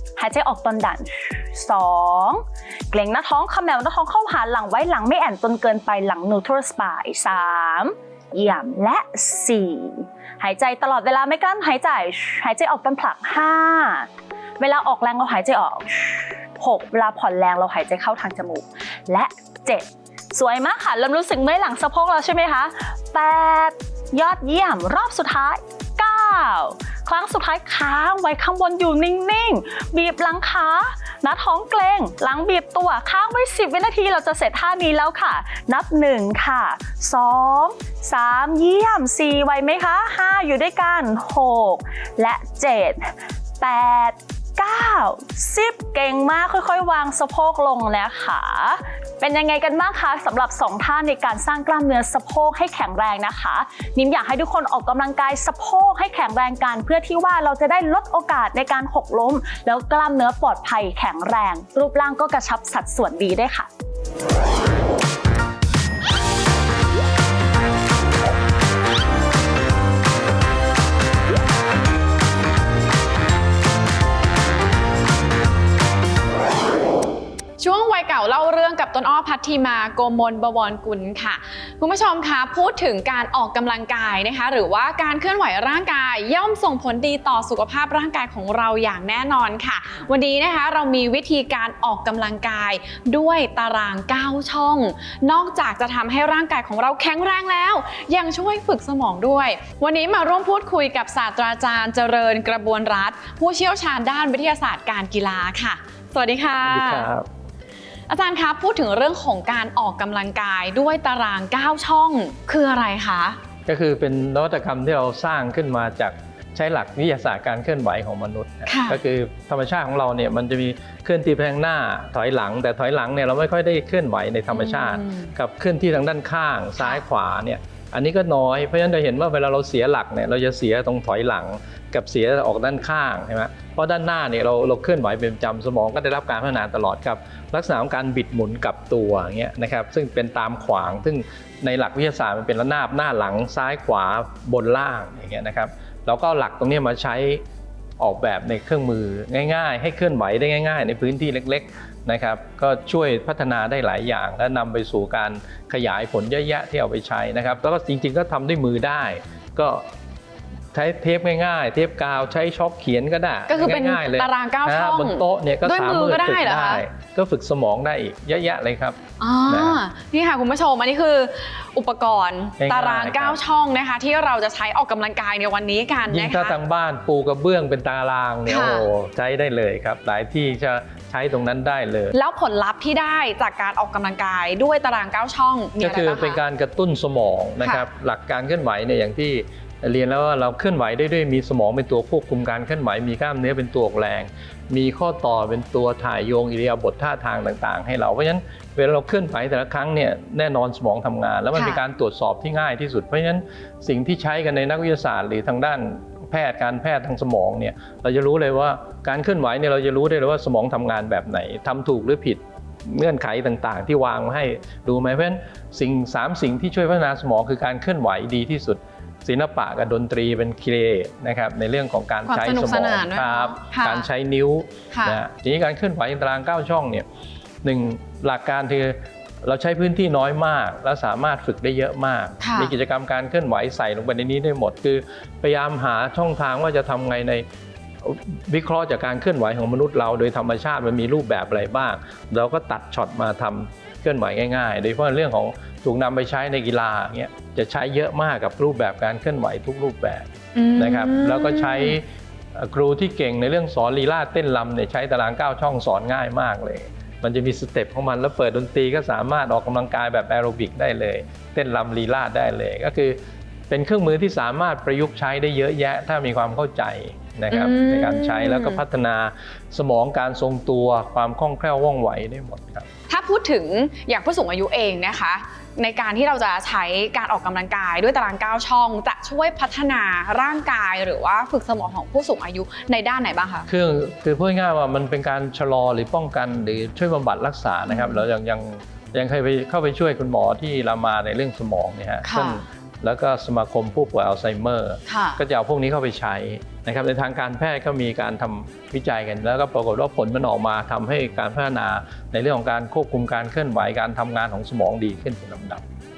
หายใจออกตอนดัน สองเกร็งหน้าท้องขมแมวหน้าท้องเข้าหาหลังไว้หลังไม่แอนจนเกินไปหลัง neutral spine สามเยี่ยมและสี่หายใจตลอดเวลาไม่กลั้นหายใจ หายใจออกตอนผลักห้าเวลาออกแรงเราหายใจออกหกเวลาผ่อนแรงเราหายใจเข้าทางจมูก และเจ็ดสวยมากค่ะเริ่มรู้สึกเมื่อยหลังสะโพกแล้วใช่ไหมคะแปดยอดเยี่ยมรอบสุดท้ายเก้าครั้งสุดท้ายค้างไว้ข้างบนอยู่นิ่ง ๆ บีบหลังขา หน้าท้องเกรงหลังบีบตัวค้างไว้ 10 วินาทีเราจะเสร็จท่านี้แล้วค่ะ นับ 1 ค่ะ 2 3 เยี่ยม 4 ไวไหมคะ 5 อยู่ด้วยกัน 6 และ 7 8 9 10 เก่งมากค่อยๆ วางสะโพกลงนะคะ เป็นยังไงกันบ้างคะสำหรับ 2 ท่าในการสร้างกล้ามเนื้อสะโพกให้แข็งแรงนะคะ นิมอยากให้ทุกคนออกกำลังกายสะโพกให้แข็งแรงกัน เพื่อที่ว่าเราจะได้ลดโอกาสในการหกล้ม แล้วกล้ามเนื้อปลอดภัยแข็งแรง รูปร่างก็กระชับสัดส่วนดีได้ค่ะ ช่วงวัยค่ะพัทธิมาโกมลบวรกุลค่ะ คุณผู้ชมคะพูดถึงการออกกำลังกายนะคะ หรือว่าการเคลื่อนไหวร่างกายย่อมส่งผลดีต่อสุขภาพร่างกายของเราอย่างแน่นอนค่ะ วันนี้นะคะเรามีวิธีการออกกำลังกายด้วยตาราง 9 ช่อง นอกจากจะทำให้ร่างกายของเราแข็งแรงแล้ว ยังช่วยฝึกสมองด้วย วันนี้มาร่วมพูดคุยกับศาสตราจารย์เจริญกระบวนรัฐ ผู้เชี่ยวชาญด้านวิทยาศาสตร์การกีฬาค่ะ สวัสดีค่ะสวัสดีครับ อาจารย์คะพูดถึงเรื่องของการออกกำลังกายด้วยตาราง 9 ช่องคืออะไรคะ ก็คือเป็นนวัตกรรมที่เราสร้างขึ้นมาจากใช้หลักวิทยาศาสตร์การเคลื่อนไหวของมนุษย์นะค่ะก็คือธรรมชาติของเราเนี่ยมันจะมีเคลื่อนที่ไปทางหน้าถอยหลัง แต่ถอยหลังเนี่ยเราไม่ค่อยได้เคลื่อนไหวในธรรมชาติอืมกับเคลื่อนที่ทางด้านข้างซ้ายขวาเนี่ยอันนี้ก็น้อยเพราะฉะนั้นจะเห็นว่าเวลาเราเสียหลักเนี่ยเราจะเสียตรงถอยหลัง กับเสียออกด้านข้างใช่ไหมเพราะด้านหน้าเนี่ยเราเราเคลื่อนไหวเป็นประจำสมองก็ได้รับการพัฒนาตลอดครับ ลักษณะของการบิดหมุนกลับตัวอย่างเงี้ยนะครับซึ่งเป็นตามขวาง ซึ่งในหลักวิทยาศาสตร์มันเป็นระนาบหน้าหลังซ้ายขวาบนล่างอย่างเงี้ยนะครับเราก็หลักตรงนี้มาใช้ออกแบบในเครื่องมือง่าย ๆ ให้เคลื่อนไหวได้ง่าย ๆ ในพื้นที่เล็กๆนะครับก็ช่วยพัฒนาได้หลายอย่าง และนำไปสู่การขยายผลเยอะแยะที่เอาไปใช้นะครับแล้วก็จริงๆก็ทำด้วยมือได้ ก็ ใช้เทปง่ายๆ เทปกาวใช้ช็อคเขียนก็ได้ก็คือเป็นง่ายๆเลยตาราง9ช่องบนโต๊ะเนี่ยก็ด้วยสามือมารถก็ได้ฝึกเหรอคะได้ ก็ฝึกสมองได้อีกเยอะแยะเลยครับอ่านะฮะนี่ค่ะคุณผู้ชมอันนี้คืออุปกรณ์ง่ายๆตารางครับ9ช่องนะคะ ที่เราจะใช้ออกกำลังกายในวันนี้กันยิ่งนะถ้าคะทางบ้านปูกระเบื้องเป็นตารางเนี่ยค่ะโอ้ใช้ได้เลยครับ หลายที่จะ ใช้ตรงนั้นได้เลย แล้วผลลัพธ์ที่ได้จากการออกกำลังกายด้วยตาราง 9 ช่องมีก็อะไรคือบ้างเป็นคะการกระตุ้นสมองนะครับหลักการเคลื่อนไหวเนี่ยอย่างที่เรียนแล้วว่าเราเคลื่อนไหวได้ด้วยมีสมองเป็นตัวควบคุมการเคลื่อนไหวมีกล้ามเนื้อเป็นตัวออกแรง มีข้อต่อเป็นตัวถ่ายโยงอิริยาบถท่าทางต่างๆ ให้เราเพราะฉะนั้นเวลาเราเคลื่อนไหวแต่ละครั้งเนี่ยแน่นอนสมองทำงาน แล้วมันค่ะเป็นการตรวจสอบที่ง่ายที่สุดเพราะฉะนั้นสิ่งที่ใช้กันในนักวิทยาศาสตร์หรือทางด้าน แพทย์การแพทย์ทางสมองเนี่ยเราจะรู้เลยว่าการเคลื่อนไหวเนี่ยเราจะรู้ได้เลยว่าสมองทำงานแบบไหนทำถูกหรือผิดเงื่อนไขต่างๆ ที่วางไว้ให้ดูไหมเพราะฉะนั้นสิ่งสามสิ่งที่ช่วยพัฒนาสมองคือการเคลื่อนไหวดีที่สุดศิลปะกับดนตรีเป็นครีเอทนะครับในเรื่องของการความใช้สนุกสมสองนานด้วยครับเนอะค่ะการใช้นิ้วค่ะนะฮะทีนี้การเคลื่อนไหวในตาราง 9 ช่องเนี่ยหนึ่งหลักการคือ เราใช้พื้นที่น้อยมาก แล้วสามารถฝึกได้เยอะมากค่ะมีกิจกรรมการเคลื่อนไหวใส่ลงไปในนี้ได้หมด คือพยายามหาช่องทางว่าจะทำไงในวิเคราะห์จากการเคลื่อนไหวของมนุษย์เราโดยธรรมชาติมันมีรูปแบบอะไรบ้าง เราก็ตัดช็อตมาทำเคลื่อนไหวง่ายๆ โดยเฉพาะเรื่องของถูกนำไปใช้ในกีฬาเงี้ยจะใช้เยอะมากกับรูปแบบการเคลื่อนไหวทุกรูปแบบอืมนะครับแล้วก็ใช้เอ่อครูที่เก่งในเรื่องสอนลีลาเต้นรำเนี่ยใช้ตาราง9ช่องสอนง่ายมากเลย มันจะมีสเต็ปของมันแล้วเปิดดนตรีก็สามารถออกกำลังกายแบบแอโรบิกได้เลย เต้นรำลีลาได้เลย ก็คือเป็นเครื่องมือที่สามารถประยุกต์ใช้ได้เยอะแยะ ถ้ามีความเข้าใจนะครับอืมในการใช้แล้วก็พัฒนาสมองการทรงตัวความคล่องแคล่วว่องไวได้หมดครับ ถ้าพูดถึงอย่างผู้สูงอายุเองนะคะ ในการที่เราจะใช้การออกกำลังกายด้วยตาราง 9 ช่อง จะช่วยพัฒนาร่างกายหรือว่าฝึกสมองของผู้สูงอายุในด้านไหนบ้างคะคือคือพูดง่ายๆว่ามันเป็นการชะลอหรือป้องกันหรือช่วยบำบัดรักษานะครับเรายังยังยังเคยไปเข้าไปช่วยคุณหมอที่รามาในเรื่องสมองเนี่ยฮะค่ะซึ่ง แล้วก็สมาคมผู้ป่วยอัลไซเมอร์ค่ะก็จะเอาพวกนี้เข้าไปใช้นะครับในทางการแพทย์ก็มีการทำวิจัยกัน แล้วก็ปรากฏว่าผลมันออกมาทำให้การพัฒนาในเรื่องของการควบคุมการเคลื่อนไหวการทำงานของสมองดีขึ้นเป็นลำดับ